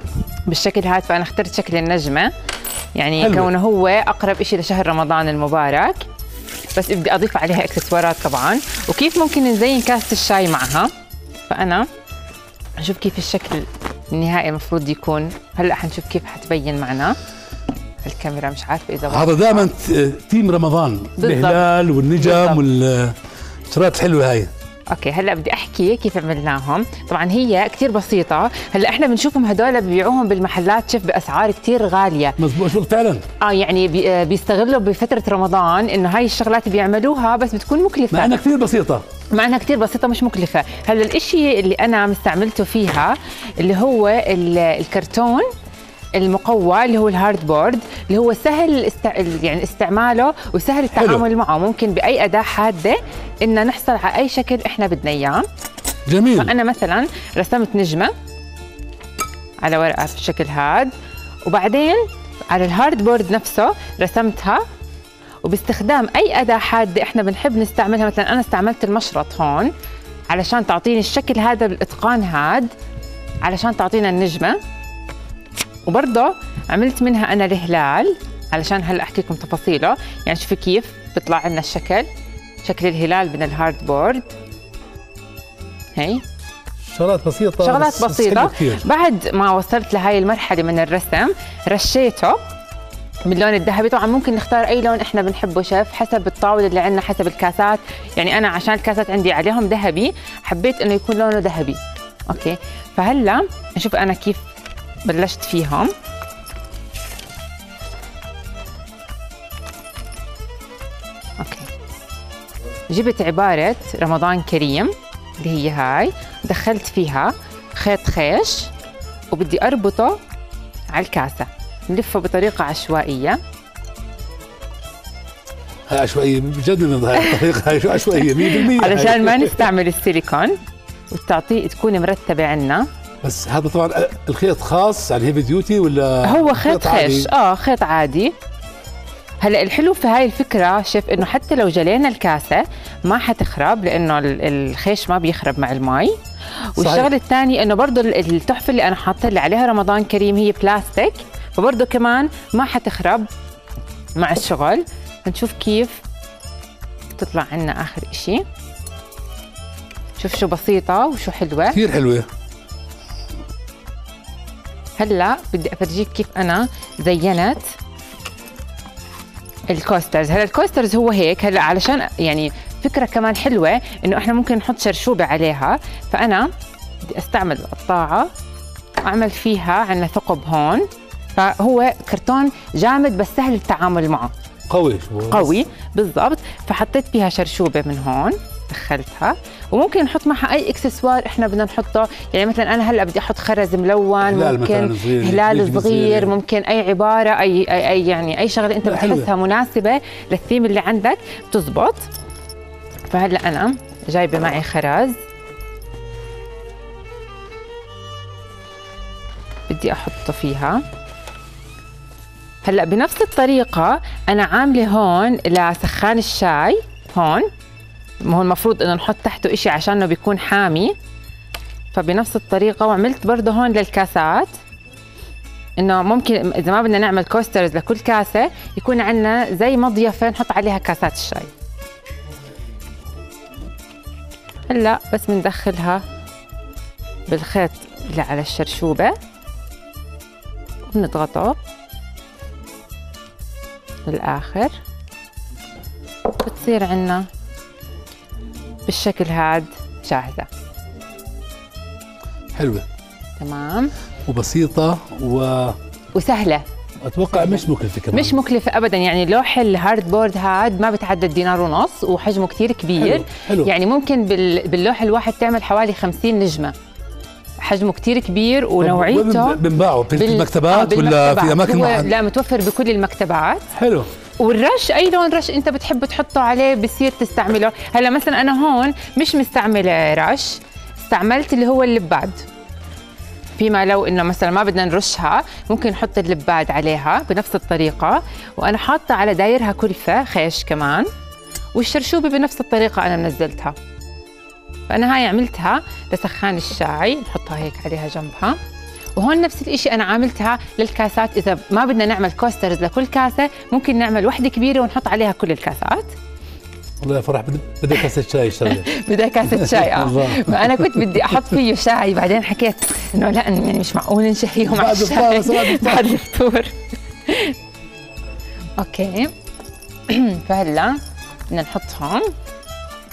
بالشكل هذا فأنا اخترت شكل النجمة. يعني حلوة. كونه هو أقرب شيء لشهر رمضان المبارك. بس بدي أضيف عليها إكسسوارات طبعا. وكيف ممكن نزين كاسة الشاي معها؟ فأنا نشوف كيف الشكل النهائي المفروض يكون. هلأ حنشوف كيف حتبين معنا. الكاميرا مش عارفة إذا هذا دائما تيم رمضان. بالضبط. الهلال والنجم بالضبط. والشغلات الحلوه هاي. أوكي هلأ بدي أحكي كيف عملناهم. طبعا هي كتير بسيطة. هلأ إحنا بنشوفهم هدول ببيعوهم بالمحلات شوف بأسعار كتير غالية. مزبوط. شغل فعلا. آه يعني بي آه، بيستغلوا بفترة رمضان إنه هاي الشغلات بيعملوها بس بتكون مكلفة. مع إنها كثير بسيطة. مع إنها كثير بسيطة مش مكلفة. هلأ الإشي اللي أنا مستعملته فيها اللي هو ال- الكرتون المقوى اللي هو الهارد بورد اللي هو سهل الاست... يعني استعماله وسهل التعامل معه. ممكن بأي أداة حادة ان نحصل على أي شكل إحنا بدنا إياه. جميل. فأنا مثلا رسمت نجمة على ورقة بالشكل هذا وبعدين على الهارد بورد نفسه رسمتها. وباستخدام أي أداة حادة إحنا بنحب نستعملها مثلا أنا استعملت المشرط هون علشان تعطيني الشكل هذا بالإتقان هذا علشان تعطينا النجمة. وبرضه عملت منها أنا الهلال. علشان هلا احكي لكم تفاصيله. يعني شوفوا كيف بيطلع لنا الشكل. شكل الهلال من الهارد بورد هي. شغلات بسيطة شغلات بس- بس بسيطة. بعد ما وصلت لهاي المرحلة من الرسم رشيته باللون الذهبي. طبعا ممكن نختار أي لون إحنا بنحبه شيف حسب الطاولة اللي عندنا حسب الكاسات. يعني أنا عشان الكاسات عندي عليهم ذهبي حبيت إنه يكون لونه ذهبي. أوكي. فهلأ نشوف أنا كيف بلشت فيهم. أوكي. جبت عبارة رمضان كريم اللي هي هاي. دخلت فيها خيط خيش وبدي أربطه على الكاسة. نلفه بطريقة عشوائية. هاي عشوائية بجد هاي الطريقة. هاي شو عشوائية 100% علشان ما. نستعمل السيليكون وتعطيه تكون مرتبة عنا. بس هذا طبعا الخيط خاص؟ يعني هيفي ديوتي ولا هو خيط عادي؟ خيش. آه خيط عادي. هلا الحلو في هاي الفكرة شايف إنه حتى لو جلينا الكاسة ما حتخرب لأنه ال- الخيش ما بيخرب مع المي والشغلة الثانية إنه برضه ال- التحفة اللي أنا حاطة اللي عليها رمضان كريم هي بلاستيك فبرضه كمان ما حتخرب مع الشغل. نشوف كيف تطلع عنا آخر إشي. شوف شو بسيطة وشو حلوة. كثير حلوة. هلا بدي أفرجيك كيف أنا زينت الكوسترز. هلا الكوسترز هو هيك هلا علشان يعني فكرة كمان حلوة إنه إحنا ممكن نحط شرشوبة عليها. فأنا بدي أستعمل القطاعه وأعمل فيها عندنا ثقب هون. فهو كرتون جامد بس سهل التعامل معه. قوي. قوي بالضبط. فحطيت فيها شرشوبة من هون. دخلتها. وممكن نحط معها أي إكسسوار إحنا بدنا نحطه. يعني مثلا أنا هلأ بدي أحط خرز ملون هلال ممكن مثلاً صغير، هلال صغير. ممكن أي عبارة أي أي, أي يعني أي شغلة أنت. بتحسها مناسبة للثيم اللي عندك بتزبط. فهلأ أنا جايبة معي خرز. بدي أحطه فيها. هلأ بنفس الطريقة أنا عاملة هون لسخان الشاي هون. ما هو المفروض إنه نحط تحته إشي عشانه بيكون حامي. فبنفس الطريقة وعملت برضه هون للكاسات. إنه ممكن إذا ما بدنا نعمل كوسترز لكل كاسة يكون عندنا زي مضيفة نحط عليها كاسات الشاي. هلأ بس بندخلها بالخيط اللي على الشرشوبة. ونضغطه للآخر. بتصير عنا بالشكل هاد. جاهزة حلوة. تمام. وبسيطة وسهلة. واتوقع مش مكلفة كمان. مش مكلفة أبدا. يعني لوح الهارد بورد هاد ما بتعدى دينار ونص وحجمه كتير كبير. حلو، حلو. يعني ممكن بال- باللوح الواحد تعمل حوالي 50 نجمة. حجمه كتير كبير ونوعيته بنباعه؟ في بال- المكتبات آه، ولا. في أماكن هو لا متوفر بكل المكتبات. حلو. والرش اي لون رش أنت بتحب تحطه عليه بصير تستعمله. هلا مثلا أنا هون مش مستعمله رش استعملت اللي هو اللباد. فيما لو إنه مثلا ما بدنا نرشها ممكن نحط اللباد عليها بنفس الطريقة. وأنا حاطة على دايرها كلفة خيش كمان والشرشوبة بنفس الطريقة أنا منزلتها. فأنا هاي عملتها لسخان الشاي نحطها هيك عليها جنبها. وهون نفس الشيء أنا عاملتها للكاسات. إذا ما بدنا نعمل كوسترز لكل كاسة ممكن نعمل وحدة كبيرة ونحط عليها كل الكاسات. والله يا فرح بدي بدي كاسة شاي اشتغل بدها كاسة شاي آه. ما أنا كنت بدي أحط فيه شاي بعدين حكيت إنه لا يعني مش معقول نشهيه مع بعد الشاي. بعد الفطور. أوكي. فهلا بدنا نحطهم